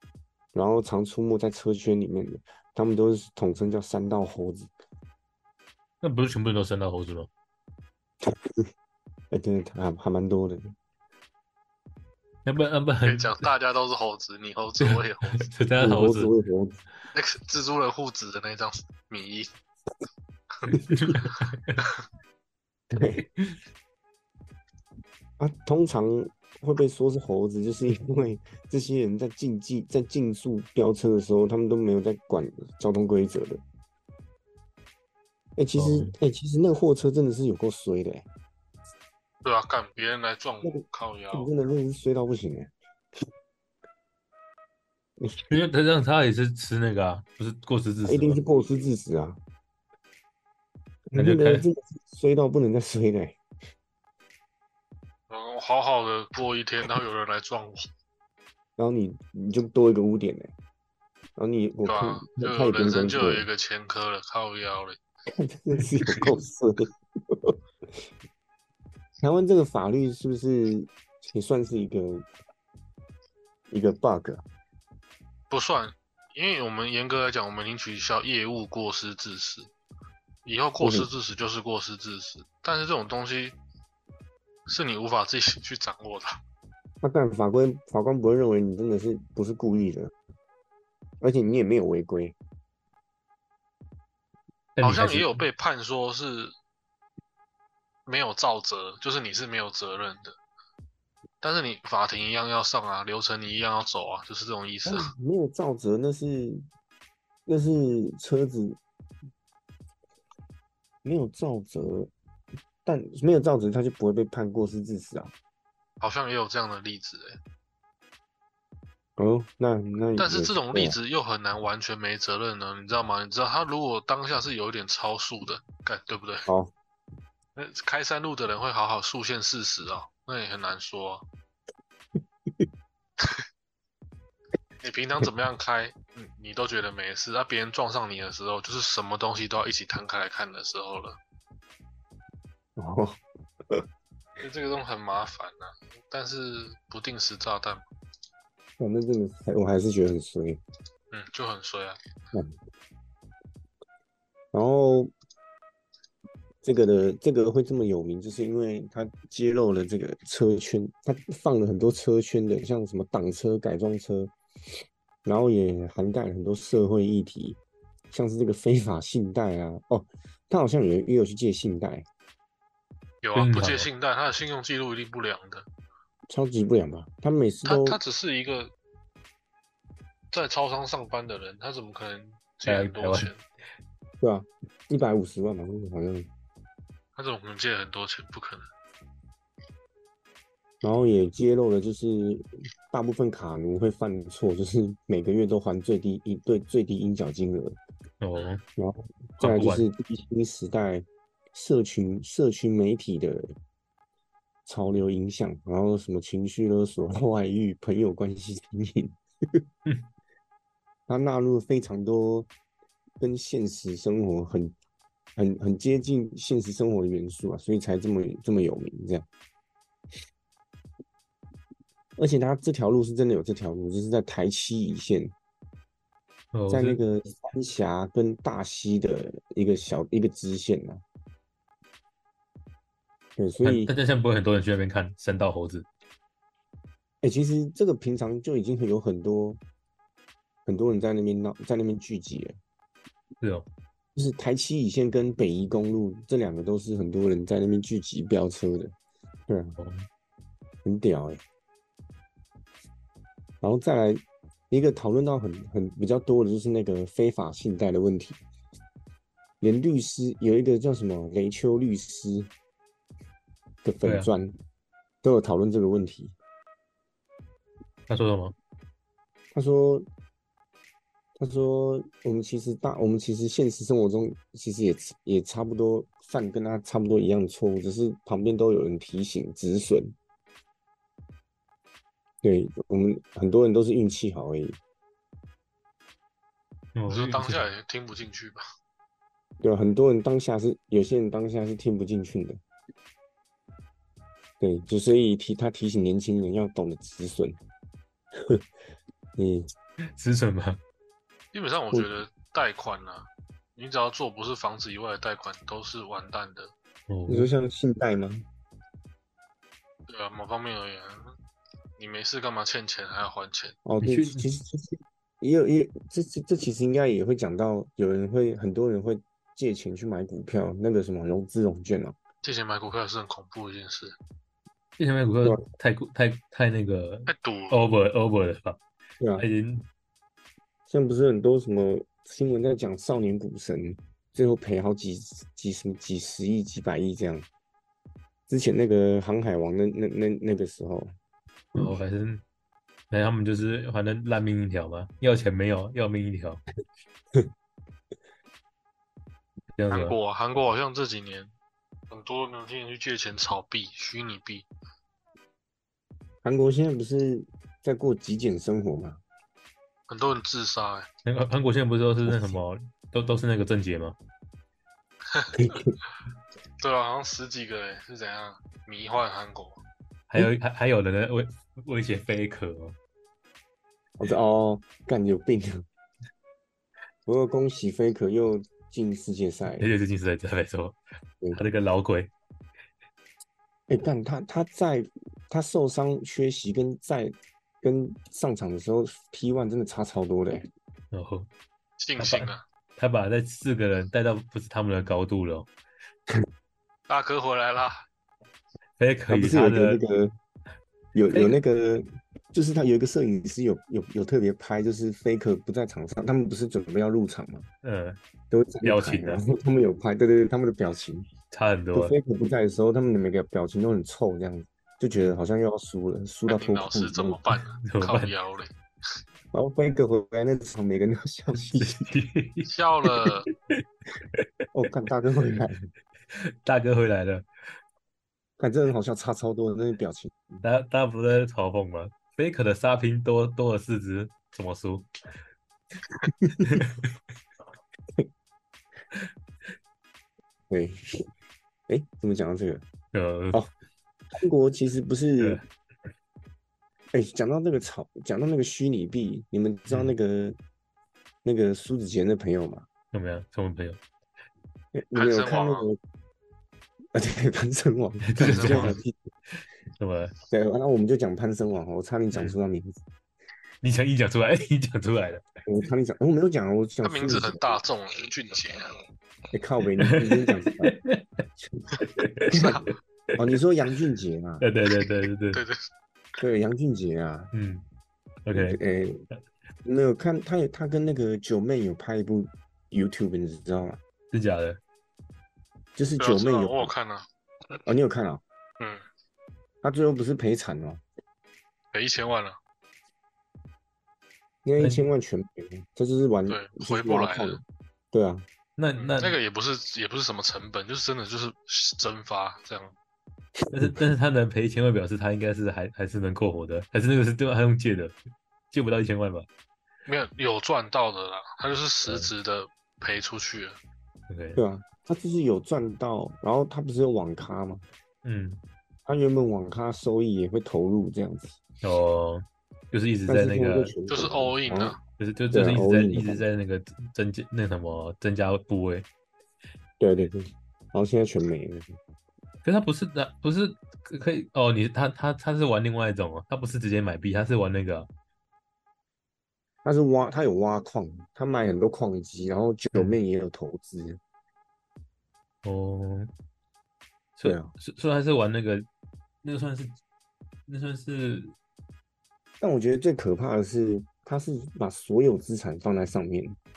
然后常出没在车圈里面的，他们都是统称叫山道猴子。那不是全部人都山道猴子吗？哎、对，还还蛮多的。要不然，要不可以然，讲大家都是猴子，你猴子我也猴子，这山道猴猴子我也猴子，那个蜘蛛人护子的那张米衣，对。啊，通常会被说是猴子，就是因为这些人在竞技、在竞速飙车的时候，他们都没有在管交通规则的。哎、其实，哦哎、其实那个货车真的是有够衰的、欸，对啊，干别人来撞那个我，靠腰，真的真的是衰到不行哎、 因为他让他也是吃那个啊，不是过失致他死一定吗是过失致死啊！那那就个开真的是衰到不能再衰的、欸，然后好好的过一天，然后有人来撞我，然后你你就多一个污点哎、然后你我对看啊，他就他也有不用人生工就作有了一个前科了，靠腰嘞，真的是有够色。 台湾这个法律是不是也算是一个一个 bug？啊不算，因为我们严格来讲，我们已经取消业务过失致死，以后过嗯失致死就是过失致死，但是这种东西是你无法自己 去掌握的啊，那但法官法官不会认为你真的是不是故意的，而且你也没有违规。但好你还像是也有被判说是没有造责，就是你是没有责任的，但是你法庭一样要上啊，流程你一样要走啊，就是这种意思但嗯啊。没有照责，那是那是车子没有照责，但没有照责他就不会被判过失致死啊。好像也有这样的例子欸诶、哦，那那但是也这种对例啊子又很难完全没责任呢，你知道吗？你知道他如果当下是有一点超速的，干对不对？好， 那开山路的人会好好速现事实哦，那也很难说、啊。 你平常怎么样开，你你都觉得没事，那、别人撞上你的时候，就是什么东西都要一起摊开来看的时候了，哦，所以这个东西很麻烦呐、但是不定时炸弹嘛，反正真的是，我还是觉得很衰。嗯，就很衰啊。然后这个的这个会这么有名，就是因为它揭露了这个车圈，它放了很多车圈的，像什么挡车、改装车，然后也涵盖了很多社会议题，像是这个非法信贷啊，哦，他好像也也有去借信贷，有真啊，的不借哦信贷，他的信用记录一定不良的。超级不良吧？他每次他都他只是一个在超商上班的人，他怎么可能借在很台多湾钱？对吧、啊？一百五十万吧，好像，他怎么可能借很多钱？不可能。然后也揭露了，就是大部分卡奴会犯错，就是每个月都还最低一对最低应缴金额，哦，然后还再来不就完是第新时代社群社群媒体的潮流影响，然后什么情绪勒索、外遇、朋友关系经 营，嗯 他纳入了非常多跟现实生活很很很接近现实生活的元素啊，所以才这么这么有名这样。而且它这条路是真的有这条路，就是在台七一线，哦，在那这个三峡跟大溪的一个小一个支线呢、啊。对，所但以但但现在不会很多人去那边看山道猴子，哎、欸其实这个平常就已经有很多很多人在那边闹，在那边聚集了。是哦，就是台七乙线跟北宜公路这两个都是很多人在那边聚集飙车的，对啊，哦很屌哎、然后再来一个讨论到很很比较多的就是那个非法信贷的问题，连律师有一个叫什么雷秋律师的对粉啊砖、都有讨论这个问题。他说什么？他说：“他说我们其实大，我们其实现实生活中其实也也差不多犯跟他差不多一样的错误，只是旁边都有人提醒止损。对我们很多人都是运气好而已，我哦我 说当下也听不进去吧。对啊，很多人当下是有些人当下是听不进去的。对，就所以提他提醒年轻人要懂得止损。 嗯，止损吧，基本上我觉得贷款啊，你只要做不是房子以外的贷款，都是完蛋的。哦你，说像信贷吗？对啊，某方面而言，你没事干嘛欠钱还要还钱？哦，你对，去其实其实也有也有这这这其实应该也会讲到，有人会很多人会借钱去买股票，那个什么融资融券啊，借钱买股票是很恐怖的一件事，之前买股票对啊太过太太那个太赌了。 over over 了吧？对啊他，已经像不是很多什么新闻在讲少年股神最后赔好几几十几十亿几百亿这样，之前那个航海王那那那那个时候，哦，反正反正他们就是反正烂命一条嘛，要钱没有，要命一条，这样子韩吧。国啊、韩国好像这几年很多年轻人去借钱炒币、虚拟币，韩国现在不是在过极简生活嘛，很多人自杀、欸。那个韩国现在不是都是那什么，都都是那个症结吗？对啊，好像十几个哎、是怎样迷幻韩国？还嗯有还还有人在威威胁飞壳哦， 我说哦，干有病啊！ 不过恭喜飞可又进世界赛了而。且最近是在在北说对他那个老鬼，哎、但他他在他受伤缺席跟在跟上场的时候 P one 真的差超多的、欸，然后庆幸啊，他把那四个人带到不是他们的高度了哦，大哥回来啦！飞壳他不与是有他一个的那个有哎有那个，就是他有一个摄影师有有有特别拍，就是 Faker 不在场上，他们不是准备要入场嘛，嗯都会站表台情啊啊然后他们有拍，对对对，他们的表情，差很就多了，？Faker 不在的时候，他们的每个表情都很臭，这样子就觉得好像又要输了，输那到你脱老裤子师怎那么种办、啊怎么靠办腰嘞，然后 Faker 回来那场，每个人都 笑嘻嘻，笑了。哦，看大哥回来了， 大哥回来了，看这人好像差超多的那个表情。大家大家不是在嘲讽吗？飞壳的沙拼多多了四只，怎么输？对，哎、怎么讲到这个？呃，哦韩国其实不是对，哎、讲到那个炒，讲到那个虚拟币，你们知道那个、那个苏子杰那朋友吗？怎么样？什么朋友？ 哎你们有潘森看那王啊个？啊， 对，潘森王，潘森王怎么？对，那我们就讲潘森王哦，我差点讲出他名字，你讲一讲出来，你讲出来了，我差点讲，我没有讲啊，我讲他苏名字子很杰，大众，俊杰啊，哎、靠北，你你先讲出来 是啊，哦，你说杨俊杰嘛？对对对对对对，对对，对，杨俊杰啊，嗯，OK，哎、没有看，他有他跟那个九妹有拍一部 YouTube，你知道吗？是假的，就是对啊九知妹道有我有看啊，哦，你有看啊、嗯，他最后不是赔惨哦，赔一千万了，因为哎一千万全赔，这就是玩对就是回不挖来矿了对啊，那嗯那那个也不是也不是什么成本，就是真的就是蒸发这样，但是但是他能赔一千万，表示他应该是还还是能过活的，还是那个是对他用借的，借不到一千万吧？没有有赚到的啦，他就是实质的赔出去了， OK，对啊，他就是有赚到，然后他不是有网咖吗？嗯，他原本网咖收益也会投入这样子，哦，就是一直但在是那现在个，全就是国 all in 啊，就是就对就是啊一直偶在尔一你直看在那个增加那什么增加部位，对对对，然后现在全没了，可是他不是的，不是可可以哦，你他他他是玩另外一种哦，他不是直接买币，他是玩那个他是挖，他有挖矿，他买很多矿机，然后九嗯妹也有投资，哦，所以对啊所以所以他是玩那个那个算是那算是但我觉得最可怕的是，他是把所有资产放在上面。